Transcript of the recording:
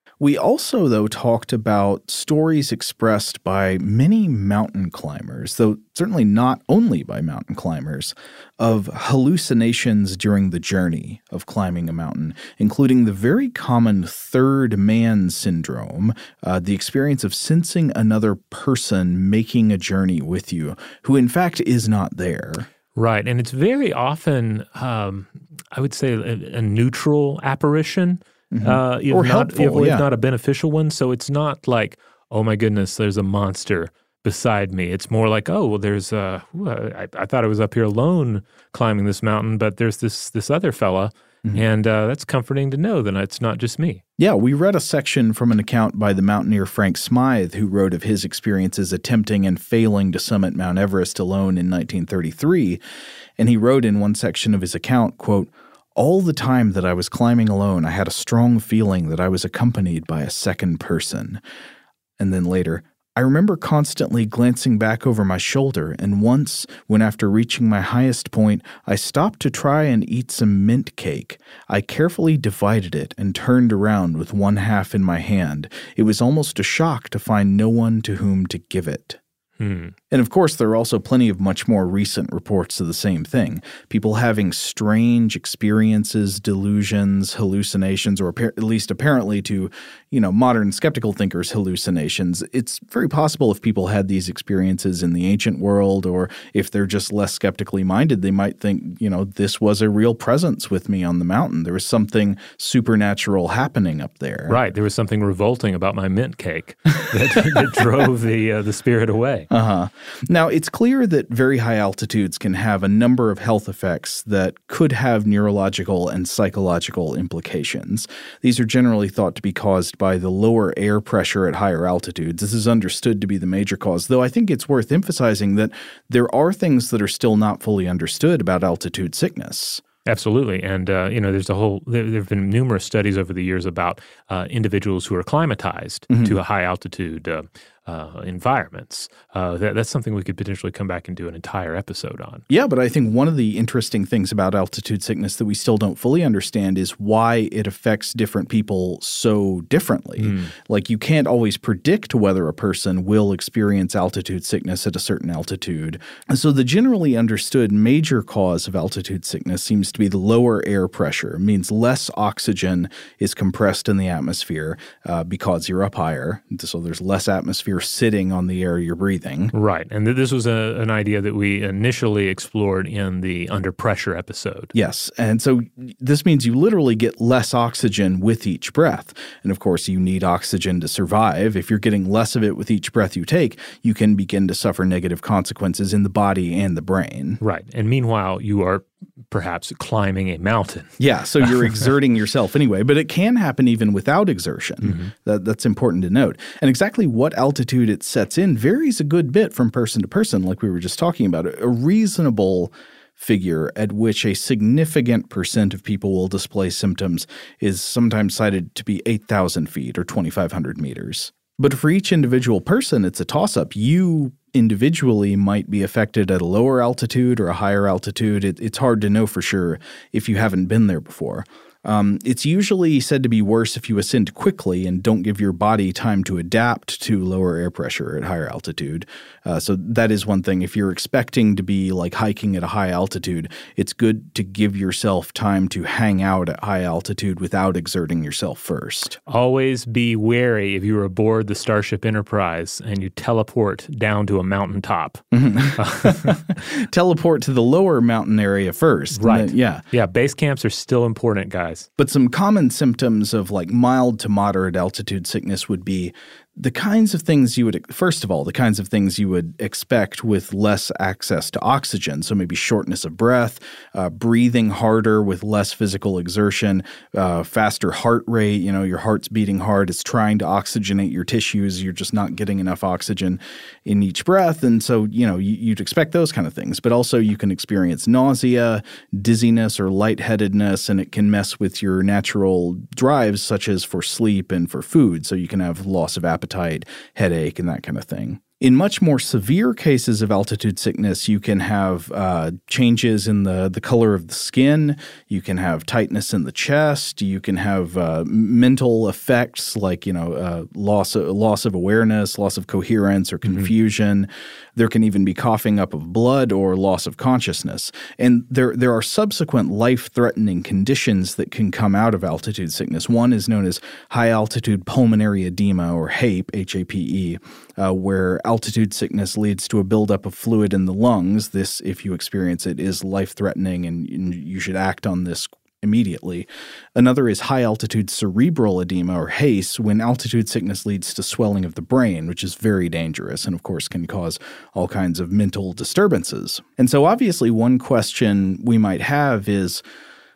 We also, though, talked about stories expressed by many mountain climbers, though certainly not only by mountain climbers, of hallucinations during the journey of climbing a mountain, including the very common third man syndrome, uh, the experience of sensing another person making a journey with you, who in fact is not there. Right. And it's very often, um, I would say, a, a neutral apparition. Mhm. Uh, if Or not, helpful, if, if yeah. not a beneficial one. So it's not like, oh my goodness, there's a monster beside me. It's more like, oh, well, there's uh, ooh, I, I thought I was up here alone climbing this mountain, but there's this this other fella, Mhm. and uh, that's comforting to know that it's not just me. Yeah, we read a section from an account by the mountaineer Frank Smythe, who wrote of his experiences attempting and failing to summit Mount Everest alone in 1933. And he wrote in one section of his account, quote, all the time that I was climbing alone, I had a strong feeling that I was accompanied by a second person. And then later, I remember constantly glancing back over my shoulder, and once, when after reaching my highest point, I stopped to try and eat some mint cake, I carefully divided it and turned around with one half in my hand. It was almost a shock to find no one to whom to give it. Hmm. And of course, there are also plenty of much more recent reports of the same thing. People having strange experiences, delusions, hallucinations, or at least apparently to, you know, modern skeptical thinkers, hallucinations. It's very possible if people had these experiences in the ancient world, or if they're just less skeptically minded, they might think, you know, this was a real presence with me on the mountain. There was something supernatural happening up there. Right. There was something revolting about my mint cake that, that drove the uh, the spirit away. Uh huh. Now, it's clear that very high altitudes can have a number of health effects that could have neurological and psychological implications. These are generally thought to be caused by the lower air pressure at higher altitudes. This is understood to be the major cause, though I think it's worth emphasizing that there are things that are still not fully understood about altitude sickness. Absolutely, and uh, you know, there's a whole. There, there have been numerous studies over the years about uh, individuals who are climatized Mhm. to a high altitude uh, uh, environments. Uh, that, that's something we could potentially come back and do an entire episode on. Yeah, but I think one of the interesting things about altitude sickness that we still don't fully understand is why it affects different people so differently. Mm. Like, you can't always predict whether a person will experience altitude sickness at a certain altitude. And so, the generally understood major cause of altitude sickness seems to be the lower air pressure, It means less oxygen is compressed in the atmosphere uh, because you're up higher. So, there's less atmosphere sitting on the air you're breathing. Right, and th- this was a, an idea that we initially explored in the under pressure episode. Yes. And so this means you literally get less oxygen with each breath. And of course, you need oxygen to survive. If you're getting less of it with each breath you take, you can begin to suffer negative consequences in the body and the brain. Right, and meanwhile, you are perhaps climbing a mountain. Yeah, so you're exerting yourself anyway, but it can happen even without exertion. Mm-hmm. That, that's important to note. And exactly what altitude it sets in varies a good bit from person to person, like we were just talking about. A reasonable figure at which a significant percent of people will display symptoms is sometimes cited to be 8,000 feet or 2,500 meters. But for each individual person, it's a toss up. You individually might be affected at a lower altitude or a higher altitude. It, it's hard to know for sure if you haven't been there before. Um, it's usually said to be worse if you ascend quickly and don't give your body time to adapt to lower air pressure at higher altitude. Uh, so that is one thing. If you're expecting to be like hiking at a high altitude, it's good to give yourself time to hang out at high altitude without exerting yourself first. Always be wary if you are aboard the Starship Enterprise and you teleport down to a mountaintop. Teleport to the lower mountain area first. Right. then- yeah. Yeah, base camps are still important, guys. But some common symptoms of like mild to moderate altitude sickness would be the kinds of things you would first of all the kinds of things you would expect with less access to oxygen. So maybe shortness of breath uh, breathing harder with less physical exertion uh, faster heart rate you know your heart's beating hard it's trying to oxygenate your tissues you're just not getting enough oxygen in each breath. And so you know you, you'd expect those kind of things. But also you can experience nausea dizziness or lightheadedness and it can mess with your natural drives such as for sleep and for food. So you can have loss of appetite appetite, headache, and that kind of thing. In much more severe cases of altitude sickness, you can have uh, changes in the, the color of the skin. You can have tightness in the chest. You can have uh, mental effects like you know uh, loss of, loss of awareness, loss of coherence, or mm-hmm. confusion. Mm-hmm. There can even be coughing up of blood or loss of consciousness. And there there are subsequent life threatening conditions that can come out of altitude sickness. One is known as high altitude pulmonary edema or HAPE, H A P E, uh, where altitude sickness leads to a buildup of fluid in the lungs. This, if you experience it, is life threatening and you should act on this immediately. Another is high altitude cerebral edema or HACE when altitude sickness leads to swelling of the brain, which is very dangerous and, of course, can cause all kinds of mental disturbances. And so, obviously, one question we might have is